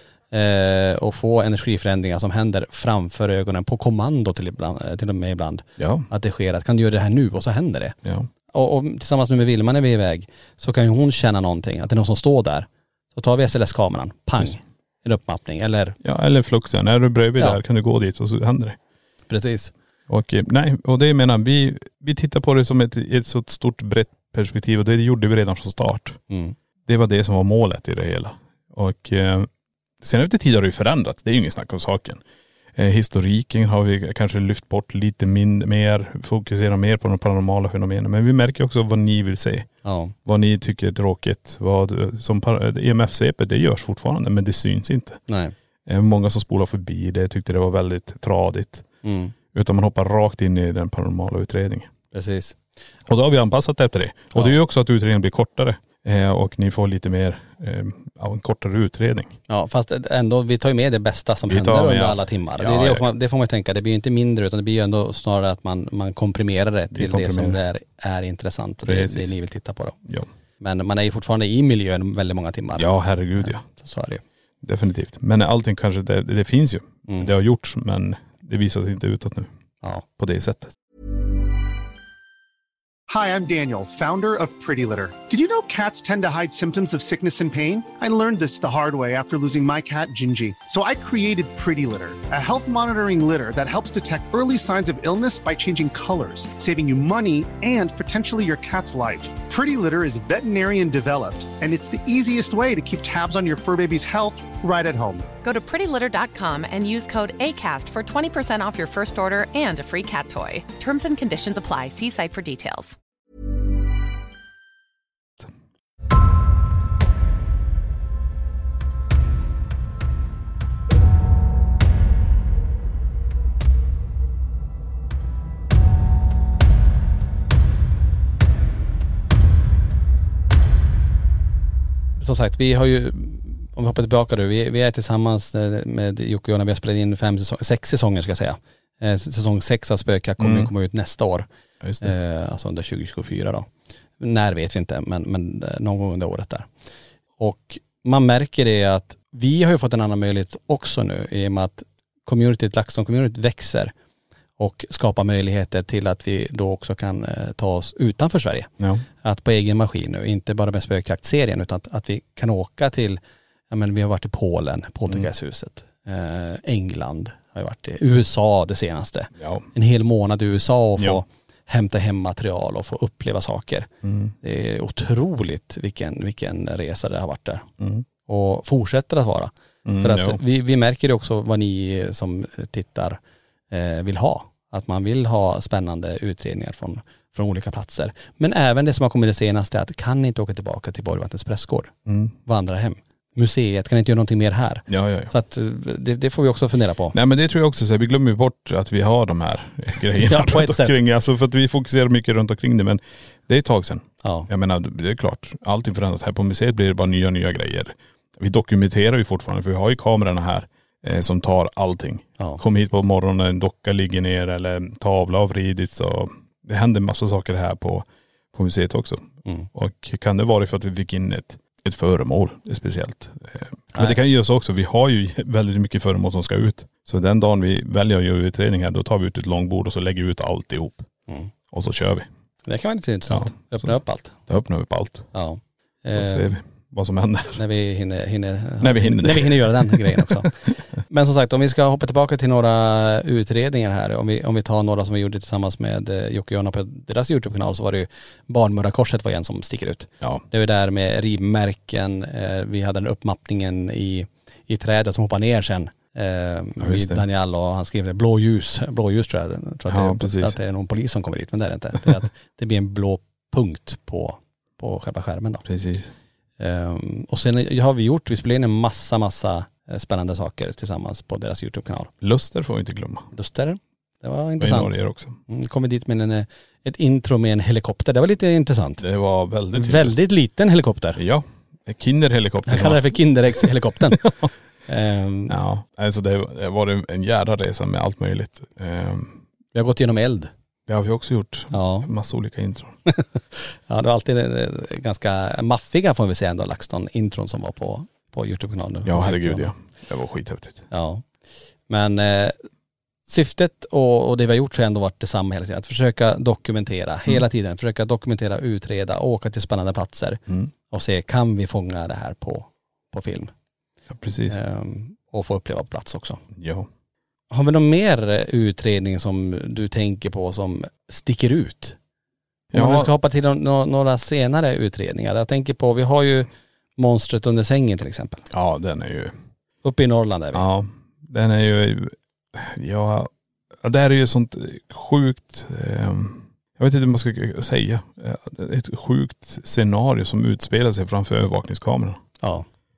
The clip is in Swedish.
eh, och få energiförändringar som händer framför ögonen på kommando till, ibland, eh, till och med ibland. Ja. Att det sker, att kan du göra det här nu och så händer det. Ja. Och, och tillsammans nu med Vilma när vi är iväg så kan ju hon känna någonting, att det är någon som står där. Så tar vi SLS-kameran, pang, Precis. en uppmappning eller ja, eller fluxen. Är du bredvid Ja. där kan du gå dit och så händer det. precis. Och eh, nej, och det menar vi, vi tittar på det som ett, ett så stort brett perspektiv och det gjorde vi redan från start. Mm. Det var det som var målet i det hela. Och eh, sen efter tid har det ju förändrats, det är ju ingen snack om saken. Eh, historiken har vi kanske lyft bort lite mindre, mer, fokuserar mer på de paranormala fenomenen. Men vi märker också vad ni vill se, Ja, vad ni tycker är tråkigt. Vad, eh, som para- EMF-svepet, det görs fortfarande men det syns inte. nej. Eh, många som spolar förbi det tyckte det var väldigt tradigt. Mm. Utan man hoppar rakt in i den paranormala utredningen. Precis. Och då har vi anpassat det efter det. Och Ja. det är ju också att utredningen blir kortare. Eh, och ni får lite mer, eh, ja, en kortare utredning. Ja fast ändå, vi tar ju med det bästa som Vi tar händer under med allt. alla timmar. Ja, det, är det, ja, också man- det får man ju tänka, det blir ju inte mindre utan det blir ju ändå snarare att man, man komprimerar det till det som det komprimerar. är, är intressant och det, Precis. det ni vill titta på då. Ja, Men man är ju fortfarande i miljön väldigt många timmar. ja herregud ja. Så, så är det ju. Definitivt. Men allting kanske, det, det finns ju. Mm. Det har gjorts men det visar sig inte utåt nu Ja. på det sättet. Hi, I'm Daniel, founder of Pretty Litter. Did you know cats tend to hide symptoms of sickness and pain? I learned this the hard way after losing my cat, Gingy. So I created Pretty Litter, a health monitoring litter that helps detect early signs of illness by changing colors, saving you money and potentially your cat's life. Pretty Litter is veterinarian developed, and it's the easiest way to keep tabs on your fur baby's health right at home. Go to prettylitter.com and use code ACAST for 20% off your first order and a free cat toy. Terms and conditions apply. See site for details. som sagt, vi har ju, om vi hoppar tillbaka nu, vi, vi är tillsammans eh, med Jocke och jag när vi har spelat in fem säsong, sex säsonger ska jag säga. Eh, Säsong sex av Spöka kommer ju komma ut nästa år, Ja, just det. eh, alltså under 2024 då. När vet vi inte, men, men eh, någon gång under året där. Och man märker det att vi har ju fått en annan möjlighet också nu i och med att communityt, LaxTon-communityt växer och skapar möjligheter till att vi då också kan eh, ta oss utanför Sverige. Ja. Att på egen maskin nu, inte bara med spökjaktserien utan att, att vi kan åka till, ja men vi har varit i Polen, Poltergeisthuset, eh, England har jag varit i, USA det senaste. Ja. En hel månad i USA och få Ja. hämta hem material och få uppleva saker. Mm, Det är otroligt vilken, vilken resa det har varit där. Och fortsätter att vara. För att mm, ja. vi, vi märker ju också vad ni som tittar eh, vill ha. Att man vill ha spännande utredningar från, från olika platser. Men även det som har kommit det senaste är att kan ni inte åka tillbaka till Borgvattnets prästgård? Vandra hem. Museet, kan ni inte göra någonting mer här? Mm. Ja, ja, ja. Så att eh, det, det får vi också fundera på. Nej men det tror jag också, så här, vi glömmer ju bort att vi har de här grejerna Ja, på ett runt sätt. omkring. Alltså för att vi fokuserar mycket runt omkring det men det är ett tag sedan. Ja. Jag menar det är klart, allting förändras. Här på museet blir det bara nya nya grejer. Vi dokumenterar ju fortfarande för vi har ju kamerorna här eh, som tar allting. Ja. Kom hit på morgonen, en docka ligger ner eller en tavla har vridits och det händer massa saker här på, på museet också. Mm. Och kan det vara för att vi fick in ett, ett föremål speciellt? Eh, Men det Nej. kan ju göra så också. Vi har ju väldigt mycket föremål som ska ut. Så den dagen vi väljer att göra utredning här, då tar vi ut ett långbord och så lägger vi ut alltihop. Mm. Och så kör vi. Det kan vara lite intressant. Öppna Så- upp allt. Då öppnar vi upp allt. Ja. Och så Eh, ser vi vad som händer. När vi hinner, hinner, När vi hinner. när vi hinner göra den grejen också. Men som sagt, om vi ska hoppa tillbaka till några utredningar här. Om vi, om vi tar några som vi gjorde tillsammans med eh, Jocke och Jonna på deras YouTube-kanal så var det ju Barnmördarkorset var en som sticker ut. Ja. Det var där med rivmärken, eh, vi hade den uppmappningen i, i trädet som hoppar ner sen. Eh, just vid det. Daniel och han skrev det, blåljus, blåljus tror jag, jag tror att, Ja, det, precis. att det är någon polis som kommer dit, men det är det inte. Det, är att det blir en blå punkt på, på själva skärmen då. Precis. Ehm, och sen har vi gjort, vi spelade in en massa, massa eh, spännande saker tillsammans på deras YouTube-kanal. Luster får vi inte glömma. Duster, det var Det var i intressant. Norge också. Mm, kom vi dit med en, eh, ett intro med en helikopter, det var lite intressant. Det var väldigt Väldigt liten helikopter. Ja. Kinderhelikoptern. Jag kallar det för Kinderex-helikoptern. Ehm, Ja. Alltså det det var en- en jädra resa med allt möjligt. Ehm, Vi har gått igenom eld. Det har vi också gjort. Ja. Massa olika intron. ja, det var alltid eh, ganska maffiga får vi säga ändå, LaxTon-intron som var på, på YouTube-kanalen. Ja herregud ja. Det var skithäftigt. Ja. Men eh, syftet och, och det vi har gjort har ändå varit detsamma hela tiden. Att försöka dokumentera Mm. hela tiden. Försöka dokumentera, utreda, åka till spännande platser Mm. och se kan vi fånga det här på, på film. Ja, precis. Ehm, och få uppleva på plats också. Ja. Har vi någon mer eh, utredning som du tänker på som sticker ut? Om vi Ja. ska hoppa till no- no- några senare utredningar. Jag tänker på, vi har ju Monstret under sängen till exempel. ja den är ju.. Uppe i Norrland är vi. Ja. Den är ju.. Ja. ja, Det här är ju sånt sjukt.. ehm, Jag vet inte hur man ska säga. Eh, Ett sjukt scenario som utspelar sig framför övervakningskameran. Ja.